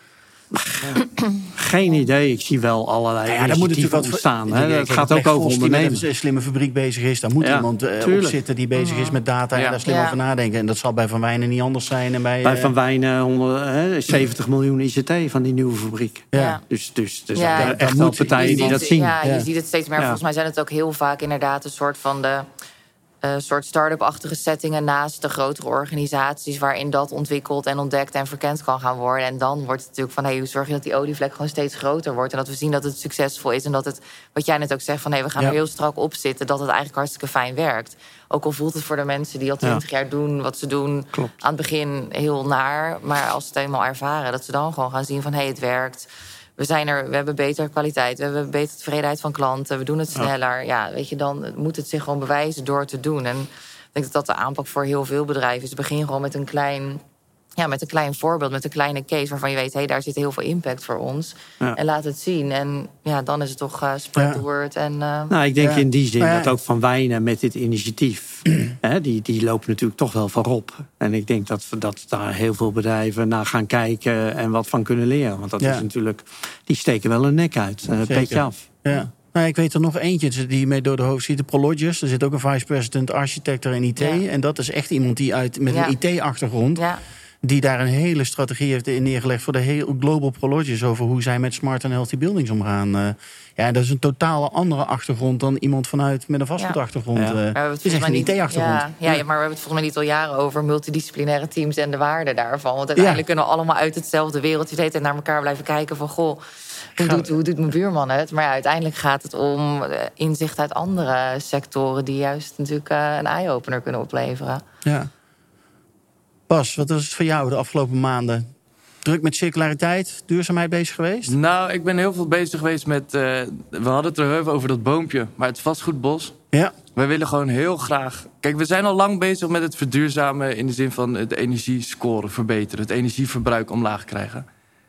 Geen idee. Ik zie wel allerlei nou ja, daar moet natuurlijk wat ontstaan. Hè? Het gaat ook over ondernemen. Als een slimme fabriek bezig is, daar moet iemand uh, op zitten die bezig is met data en daar slim over nadenken. En dat zal bij Van Wijnen niet anders zijn. En bij, bij Van Wijnen 100, 70 miljoen ICT van die nieuwe fabriek. Ja. Dus, dus er zijn echt wel partijen die dat zien. Ja, je ziet het steeds meer. Volgens mij zijn het ook heel vaak inderdaad een soort van de een soort start-up-achtige settingen naast de grotere organisaties waarin dat ontwikkeld en ontdekt en verkend kan gaan worden. En dan wordt het natuurlijk van hey, hoe zorg je dat die olievlek gewoon steeds groter wordt? En dat we zien dat het succesvol is en dat het, wat jij net ook zegt, van hey, we gaan er heel strak op zitten, dat het eigenlijk hartstikke fijn werkt. Ook al voelt het voor de mensen die al twintig jaar doen wat ze doen, aan het begin heel naar, maar als ze het eenmaal ervaren, dat ze dan gewoon gaan zien van hé, hey, het werkt we, zijn er, we hebben betere kwaliteit, we hebben betere tevredenheid van klanten, we doen het sneller. Ja, weet je, dan moet het zich gewoon bewijzen door te doen. En ik denk dat dat de aanpak voor heel veel bedrijven is. Begin gewoon met een klein ja, met een klein voorbeeld, met een kleine case waarvan je weet, hé, hey, daar zit heel veel impact voor ons. En laat het zien. En ja, dan is het toch uh, spread the word. En, uh, nou, ik denk in die zin dat ook Van Wijnen met dit initiatief, hè, die, die loopt natuurlijk toch wel voorop. En ik denk dat, dat daar heel veel bedrijven naar gaan kijken en wat van kunnen leren. Want dat is natuurlijk, die steken wel een nek uit. Uh, petje af. Ja. Nou, ik weet er nog eentje die mee door de hoofd ziet. De Prologis. Er zit ook een vice-president architect in IT. En dat is echt iemand die uit, met een IT-achtergrond... Ja die daar een hele strategie heeft neergelegd voor de hele Global Prologis over hoe zij met smart en healthy buildings omgaan. Uh, ja, dat is een totale andere achtergrond dan iemand vanuit met een vastgoedachtergrond. Ja. Uh, het is echt een IT-achtergrond. Ja, ja, ja, maar we hebben het volgens mij niet al jaren over multidisciplinaire teams en de waarde daarvan. Want uiteindelijk kunnen we allemaal uit hetzelfde wereldje en naar elkaar blijven kijken van goh. Hoe doet, hoe doet mijn buurman het? Maar ja, uiteindelijk gaat het om eh, inzicht uit andere sectoren... die juist natuurlijk een eye-opener kunnen opleveren. Ja. Bas, wat was het voor jou de afgelopen maanden? Druk met circulariteit, duurzaamheid bezig geweest? Nou, ik ben heel veel bezig geweest met... Uh, we hadden het er even over dat boompje, maar het vastgoedbos. Ja. Wij willen gewoon heel graag... Kijk, we zijn al lang bezig met het verduurzamen... in de zin van het energiescore verbeteren. Het energieverbruik omlaag krijgen.